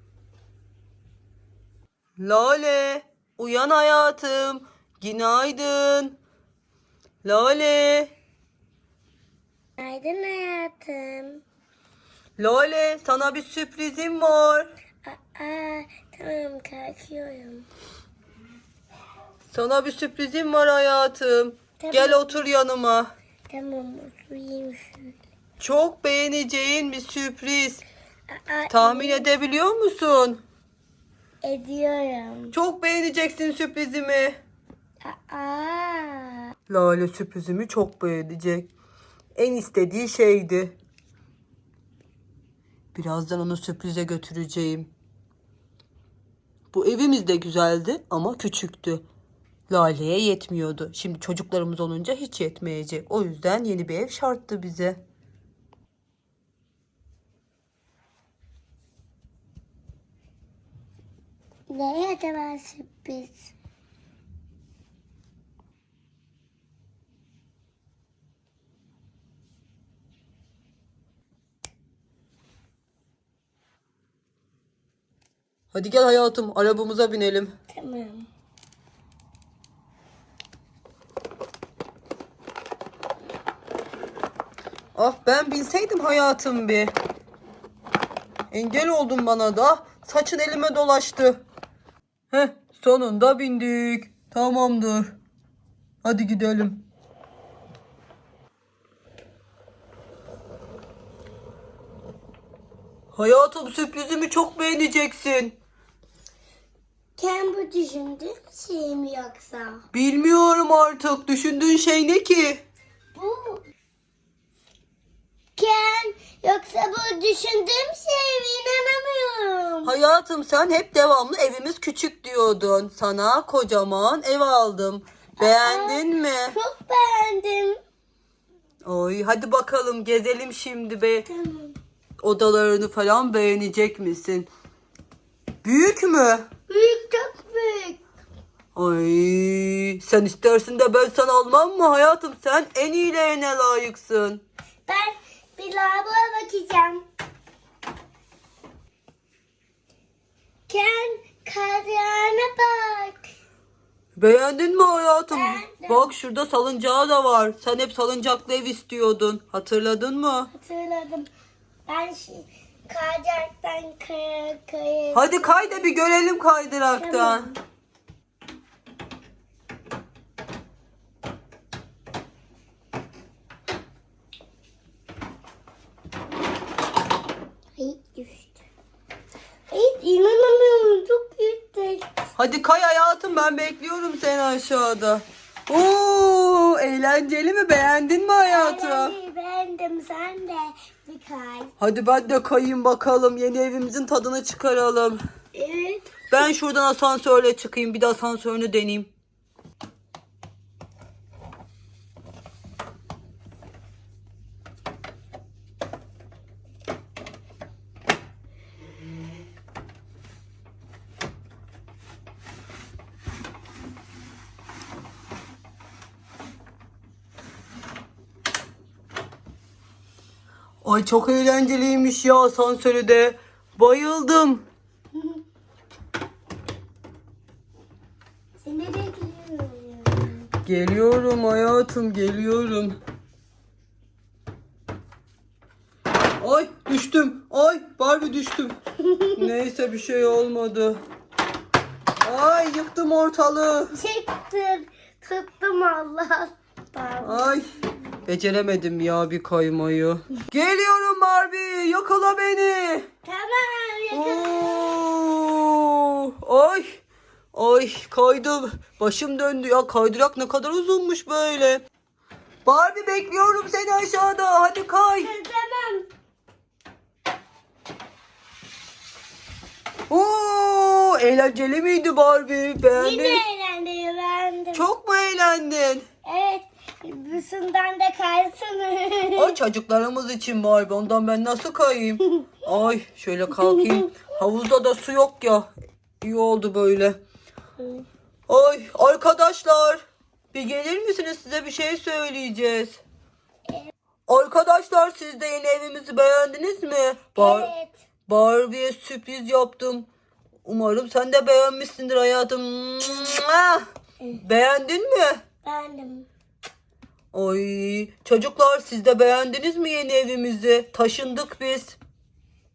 Lale, uyan hayatım. Günaydın. Lale, Günaydın hayatım. Lale sana bir sürprizim var. Aa, tamam kalkıyorum. Sana bir sürprizim var hayatım. Tamam. Gel otur yanıma. Tamam oturayım şöyle. Çok beğeneceğin bir sürpriz. Aa, Tahmin edebiliyor musun? ediyorum. Çok beğeneceksin sürprizimi. Aa, Lale sürprizimi çok beğenecek. En istediği şeydi. Birazdan onu sürprize götüreceğim. Bu evimiz de güzeldi ama küçüktü. Lale'ye yetmiyordu. Şimdi çocuklarımız olunca hiç yetmeyecek. O yüzden yeni bir ev şarttı bize. ne acaba sürpriz? Hadi gel hayatım arabamıza binelim. Tamam. Ah ben bilseydim hayatım bir. Engel oldun bana da. Saçın elime dolaştı. Heh sonunda bindik. Tamamdır. Hadi gidelim. Hayatım sürprizimi çok beğeneceksin. Ken bu düşündüğün şey mi yoksa? Bilmiyorum artık. Düşündüğün şey ne ki? Bu yoksa bu düşündüğüm şey mi? İnanamıyorum. Hayatım sen hep devamlı evimiz küçük diyordun. Sana kocaman ev aldım. Beğendin mi? Çok beğendim. Oy hadi bakalım gezelim şimdi be. Tamam. Odalarını falan beğenecek misin? Büyük mü? Büyük çok büyük. Ay sen istersin de ben sana almam mı hayatım? Sen en iyilerine layıksın. Ben bir lavaboya bakacağım. Ken kadrana bak. Beğendin mi hayatım? Beğendim. Bak şurada salıncağı da var. Sen hep salıncaklı ev istiyordun. Hatırladın mı? Hatırladım. Ben şimdi kaydıraktan kaya kaya. Hadi kay da bir görelim kaydıraktan. Tamam. Ay düştü. Ay inanamıyorum çok yüksek. Hadi kay hayatım ben bekliyorum seni aşağıda. Oo, eğlenceli mi? Beğendin mi hayatım? Eğlenceyi beğendim sen de bir kay. Hadi ben de kayayım bakalım. Yeni evimizin tadını çıkaralım. Evet. Ben şuradan asansörle çıkayım. Bir de asansörünü deneyeyim. Ay çok eğlenceliymiş ya asansörü de. Bayıldım. Seni bekliyorum. Geliyorum hayatım geliyorum. Ay düştüm. Ay Barbie düştüm. Neyse bir şey olmadı. Ay yıktım ortalığı. Çektim. Tuttum Allah'tan. Ay beceremedim ya bir kaymayı. Geliyorum Barbie yakala beni. Tamam. Oo, ay ay kaydım. Başım döndü ya kaydırak ne kadar uzunmuş böyle. Barbie bekliyorum seni aşağıda. Hadi kay. Tamam. Oo, eğlenceli miydi Barbie? Beğendin? Yine eğlendim beğendim. Çok mu eğlendin? Evet. Büsünden de kaysın. Ay çocuklarımız için Barbie. Ondan ben nasıl kayayım? Ay şöyle kalkayım. Havuzda da su yok ya. İyi oldu böyle. Ay arkadaşlar bir gelir misiniz size bir şey söyleyeceğiz. Arkadaşlar siz de yeni evimizi beğendiniz mi? Bar Evet. Barbie'ye sürpriz yaptım. Umarım sen de beğenmişsindir hayatım. Beğendin mi? Beğendim. Ay çocuklar siz de beğendiniz mi yeni evimizi? Taşındık biz.